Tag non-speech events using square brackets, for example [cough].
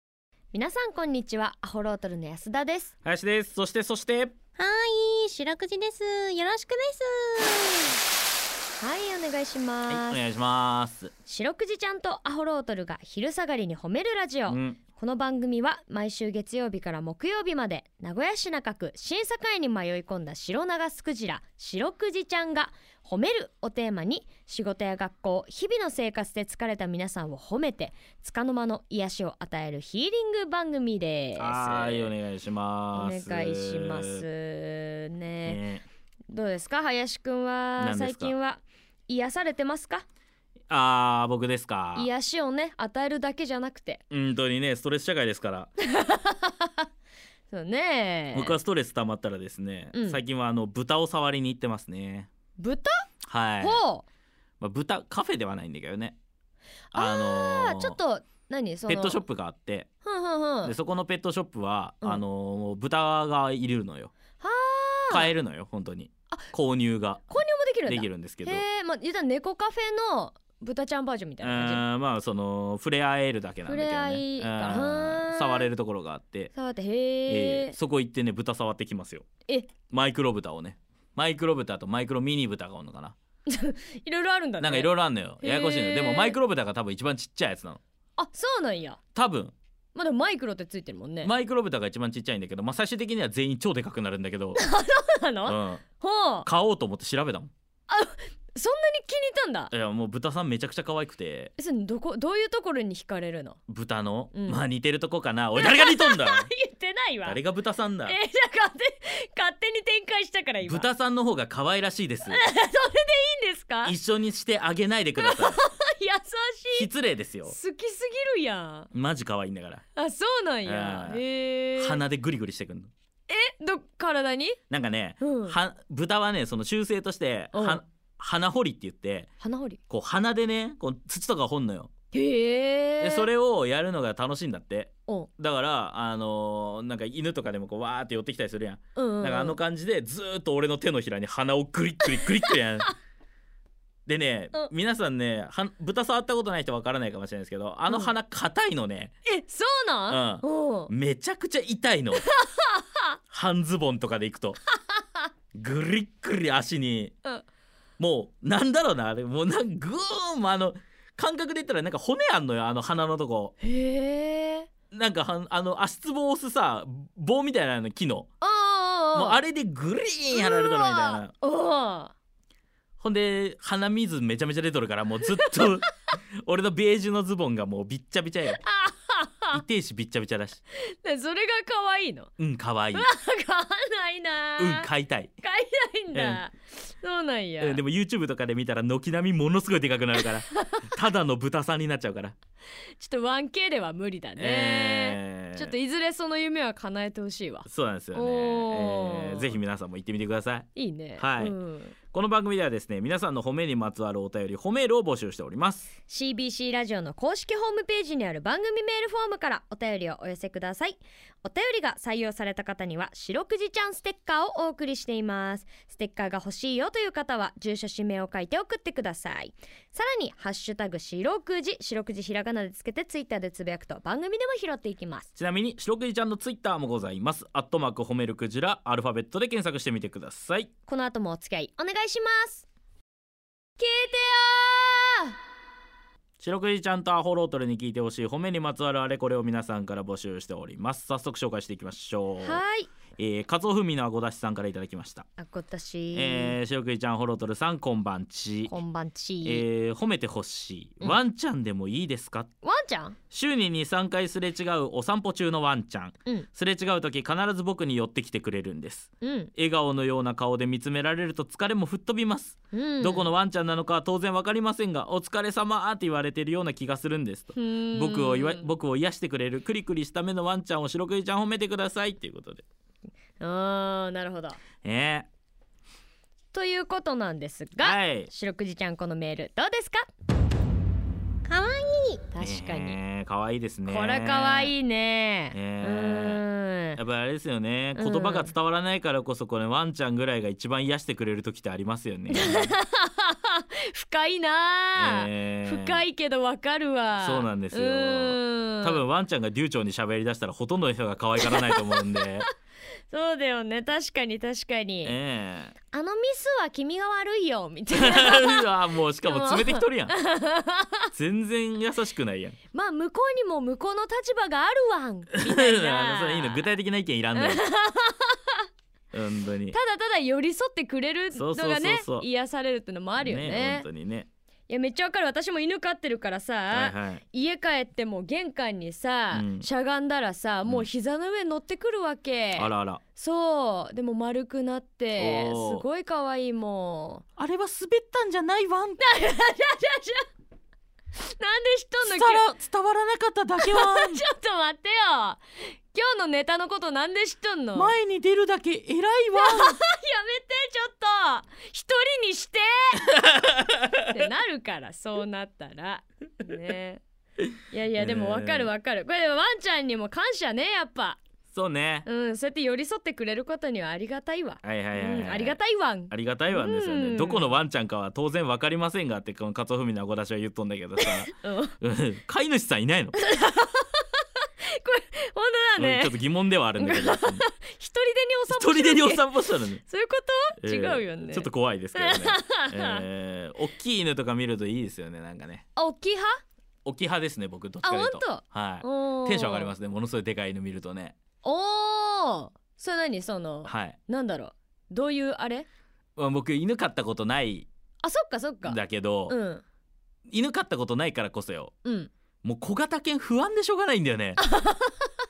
皆さんこんにちはアホロートルの安田です林ですそしてそしてはい白くじですよろしくですはいお願いします、いします白くじちゃんとアホロートルが昼下がりに褒めるラジオ、うんこの番組は毎週月曜日から木曜日まで名古屋市中区審査会に迷い込んだ白長スクジラ白くじちゃんが褒めるをテーマに仕事や学校日々の生活で疲れた皆さんを褒めて束の間の癒しを与えるヒーリング番組ですはいおお願いします願いしますねねどうですか林くんは何です最か近は癒されてますかあー僕ですか癒しをね与えるだけじゃなくて本当にねストレス社会ですからそうね僕はストレス溜まったらですねうん最近はあの豚を触りに行ってますね豚はいほうまあ豚カフェではないんだけどねああーのちょっと何そのペットショッププがあってふんふんふんでそこのペットショップはうんあの豚がいるのよはー買えるのよ本当に購入が購入もできるんだできるんですけどへえまあ言ったら猫カフェの豚ちゃんバージョンみたいな感うんまあその触れ合えるだけなんだけどね触れ合いからうんへー触れるところがあってじ、触ってえへええそこ行ってね豚触ってきますよえマイクロ豚をねマイクロ豚とマイクロミニ豚がおるのかな、いろいろあるんだねなんかいろいろあんのよややこしいのへよーでもマイクロ豚が多分一番ちっちゃいやつなのあそうなんや多分まあでもマイクロってついてるもんねマイクロ豚が一番ちっちゃいんだけど、まあ、最終的には全員超でかくなるんだけど、そううなの、ん、ほう買おうと思って調べたもんそんなに気に入ったんだいやもう豚さんめちゃくちゃ可愛くてえそれどこどういうところに惹かれるの豚の、うんまあ似てるとこかなおい誰が似とんだ言って [laughs] ないわ誰が豚さんだえーじゃあ勝手勝手に展開したから今豚さんの方が可愛らしいですそれでいいんですかい [laughs] 一緒にしてあげないでく [laughs] ださい優しい失礼です好よきすぎるやんマジ可愛いんだからあそうなんやあへえ鼻でグリグリしてくんのど体になんかね、うんは豚はねその習性としてうんは鼻掘りって言って鼻掘りこう鼻でねこう土とか掘んのよへえでそれをやるのが楽しいんだってうんだからあのーなんか犬とかでもこうわーって寄ってきたりするやんうんうんだからあの感じでずーっと俺の手のひらに鼻をグリッグリッグリッてやんでね、うん皆さんねは豚触ったことない人わからないかもしれないですけどあの鼻硬いのね、えそうなんうんめちゃくちゃ [laughs] 痛いの半ズボンとかで行くとぐりっぐり足に、うんもうなんだろうなあれもうなんぐーんあの感覚で言ったらなんか骨あんのよあの鼻のとこへえなんかはあの足つぼを押すさ棒みたいなの木のあもうあれでぐりーんやられたのみたいななほんで鼻水めちゃめちゃ出とるからもうずっ [laughs] と俺のベージュのズボンがもうびっちゃびちゃよ痛いしびっちゃびちゃだしでそれが可愛いの [laughs] うんかわいいうん買わないな買買いたいえないんだそうなんやうん、でも YouTube とかで見たら軒並みものすごいでかくなるから [laughs] ただの豚さんになっちゃうから、ちょっと 1K では無理だね、えーちょっといずれその夢は叶えてほしいわそうなんですよね、おーえーぜひ皆さんも行ってみてくださいいいねはいんこの番組ではですね皆さんの褒めにまつわるお便り褒めるを募集しております CBC ラジオの公式ホームページにある番組メールフォームからお便りをお寄せくださいお便りが採用された方には「白くじちゃんステッカー」をお送りしていますステッカーが欲しいよという方は住所氏名を書いて送ってくださいさらに「ハッシュタグ白くじ」白くじひらがなでつけてツイッターでつぶやくと番組でも拾っていきますちなみに白くじちゃんの Twitter もございますアットマーク褒めるクジラアルファベットで検索してみてくださいこの後もお付き合いお願いします聞いてよー白くじちゃんとアホロートルに聞いてほしい褒めにまつわるあれこれを皆さんから募集しております早速紹介していきましょうはいえー、カツオフミのあごだしさんからいただきました、あ今年、えー、白くじちゃんアホロートルさんこんばんちこんばんち、えー褒めてほしい、うんワンちゃんでもいいですかワンちゃん週に23回すれ違うお散歩中のワンちゃん、うんすれ違う時必ず僕に寄ってきてくれるんですうん、笑顔のような顔で見つめられると疲れも吹っ飛びます、うん、どこのワンちゃんなのかは当然わかりませんがお疲れ様って言われてるような気がするんですと僕僕をいわ僕を癒してくれるクリクリした目のワンちゃんを白くじちゃん褒めてくださいっていうことであーなるほどえということなんですー、が、はい白くじちゃんこのメールどうですかかわいいい確かに、に可愛いですねこれ可い愛いねねうんやっぱりあれですよねうん言葉が伝わらないからこそこれワンちゃんぐらいが一番癒してくれる時ってありますよ [laughs] ね、 [laughs] 深いなあ、えー深いけどわかるわそうなんですようん多分ワンちゃんが流暢に喋り出したらほとんどの人が可愛がらないと思う [laughs] んで、そうだよね確かに確かに、ええあのミスは君が悪いよみたい [laughs] なうわもうしかも詰めてきとる [laughs] やん全然優しくないやんまあ向こうにも向こうの立場があるわんみたい [laughs] あのなそれいいの具体的な意見いらん [laughs] のよ本当にただただ寄り添ってくれるのそうがそうねそうそう癒されるってのもあるよね本当にねいやめっちゃわかる私も犬飼ってるからさ、はいはい家帰っても玄関にさ、うんしゃがんだらさもう膝の上に乗ってくるわけ、あらあらそうでも丸くなっておーすごい可愛いもあれは滑ったんじゃないわん伝んなんでしとんの今日伝わらなかっただ [laughs] ちけはょっと待ってよ今日のネタのことなんで知っとんのやめてに出るだけ偉いわちょっと一人に [laughs] してってなるからそうなったらねいやいやでもわかるわかるこれでもワンちゃんにも感謝ねやっぱそうねうんそうやって寄り添ってくれることにはありがたいわはいはういはい、んありがたいわんありがたいわんですよね、うんどこのワンちゃんかは当然わかりませんがってこのカツオフミのご出しは言っとんだけどさうんうん飼い主さんいないの、本当だうんねちょっと疑問ではあるんだけ [laughs] ど一人でにお散一歩して人るっでけにお散歩したのに、そういうことえー [laughs] 違うよねちょっと怖いですけど [laughs] ね、えー、大きい犬とか見るといいですよねなんかねあ大きい派大きい派ですね僕どっちかというとはいおテンション上がりますすねものすごいでかい犬見るとねおーそれ何そのはい、なんだろうどういうあれまあ、僕犬飼ったことないあそっかそっかんだけど、うん犬飼ったことないからこそようんもう小型犬不安でしょうがないんだ [laughs] よね